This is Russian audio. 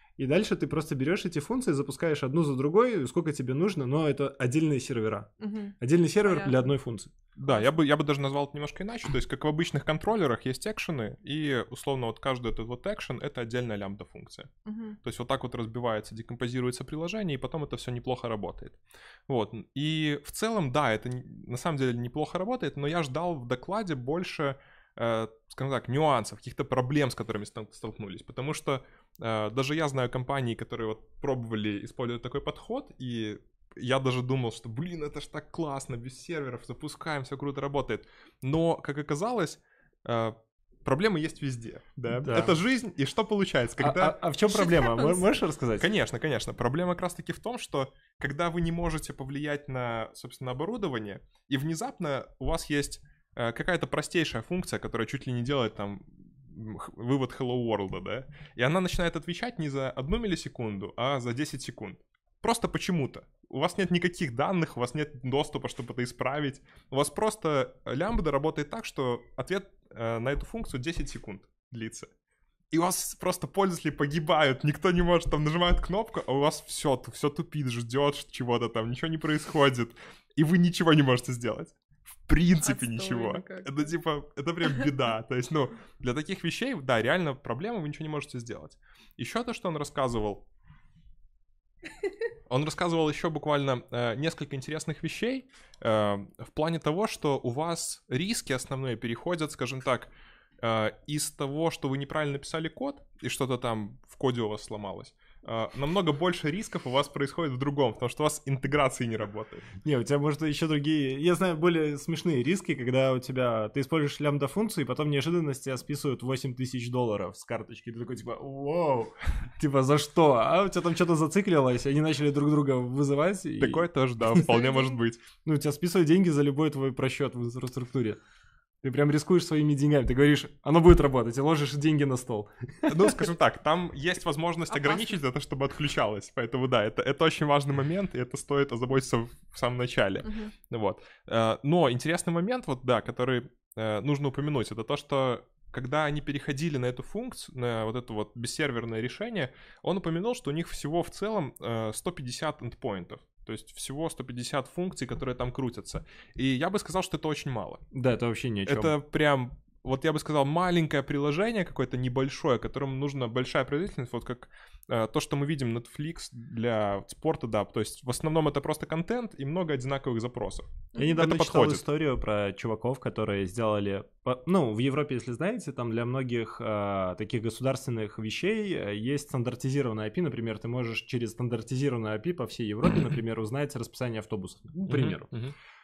И дальше ты просто берешь эти функции, запускаешь одну за другой, сколько тебе нужно, но это отдельные сервера. Мгм. Отдельный сервер Понятно. для одной функции. Да, я бы, я бы даже назвал это немножко иначе. То есть, как в обычных контроллерах есть экшены, и, условно, вот каждый этот вот экшен — это отдельная лямбда-функция. Мгм. То есть вот так вот разбивается, декомпозируется приложение, и потом это все неплохо работает. Вот. И в целом, да, это на самом деле неплохо работает, но я ждал в докладе больше, э, скажем так, нюансов, каких-то проблем, с которыми стол- столкнулись. Потому что даже я знаю компании, которые вот пробовали использовать такой подход, и я даже думал, что, блин, это ж так классно, без серверов, запускаем, все круто работает. Но, как оказалось, э, проблемы есть везде. Да? Да. Это жизнь, и что получается? А- Когда... А, а в чем Shit проблема? happens. Мо- Можешь рассказать? Конечно, конечно. Проблема как раз-таки в том, что когда вы не можете повлиять на, собственно, оборудование, и внезапно у вас есть э, какая-то простейшая функция, которая чуть ли не делает там вывод Hello World, да, и она начинает отвечать не за одну миллисекунду, а за 10 секунд. Просто почему-то. У вас нет никаких данных, у вас нет доступа, чтобы это исправить. У вас просто лямбда работает так, что ответ э, на эту функцию 10 секунд длится. И у вас просто пользователи погибают, никто не может, там нажимает кнопку, а у вас все, все тупит, ждет чего-то там, ничего не происходит, и вы ничего не можете сделать. В принципе Отстойно ничего. как-то. Это типа, это прям беда. То есть, ну, для таких вещей, да, реально проблема, вы ничего не можете сделать. Еще то, что он рассказывал, он рассказывал еще буквально э, несколько интересных вещей э, в плане того, что у вас риски основные переходят, скажем так, э, из того, что вы неправильно написали код и что-то там в коде у вас сломалось. Э, намного больше рисков у вас происходит в другом, потому что у вас интеграции не работает. Не, у тебя, может, еще другие... Я знаю более смешные риски, когда у тебя... Ты используешь лямбда-функцию, и потом неожиданно тебя списывают 8 тысяч долларов с карточки. Ты такой, типа, вау, типа, за что? А у тебя там что-то зациклилось, они начали друг друга вызывать. Такое тоже, да, вполне может быть. Ну, у тебя списывают деньги за любой твой просчет в инфраструктуре. Ты прям рискуешь своими деньгами. Ты говоришь, оно будет работать, и ложишь деньги на стол. Ну, скажем так, там есть возможность Опасно. ограничить это, чтобы отключалось. Поэтому да, это, это очень важный момент, и это стоит озаботиться в в самом начале. Мгм. Вот. Э, Но интересный момент, вот да, который э, нужно упомянуть, это то, что когда они переходили на эту функцию, на вот это вот бессерверное решение, он упомянул, что у них всего в целом э, 150 эндпоинтов. То есть всего 150 функций, которые там крутятся. И я бы сказал, что это очень мало. Да, это вообще ни о чем. Это прям, вот я бы сказал, маленькое приложение какое-то небольшое, которому нужна большая производительность, вот как то, что мы видим Netflix для спорта, да. То есть в основном это просто контент и много одинаковых запросов. Я недавно Это читал подходит. историю про чуваков, которые сделали... Ну, в Европе, если знаете, там для многих э, таких государственных вещей э, есть стандартизированная API. Например, ты можешь через стандартизированную API по всей Европе, например, узнать расписание автобусов. К примеру. Мгм, мгм.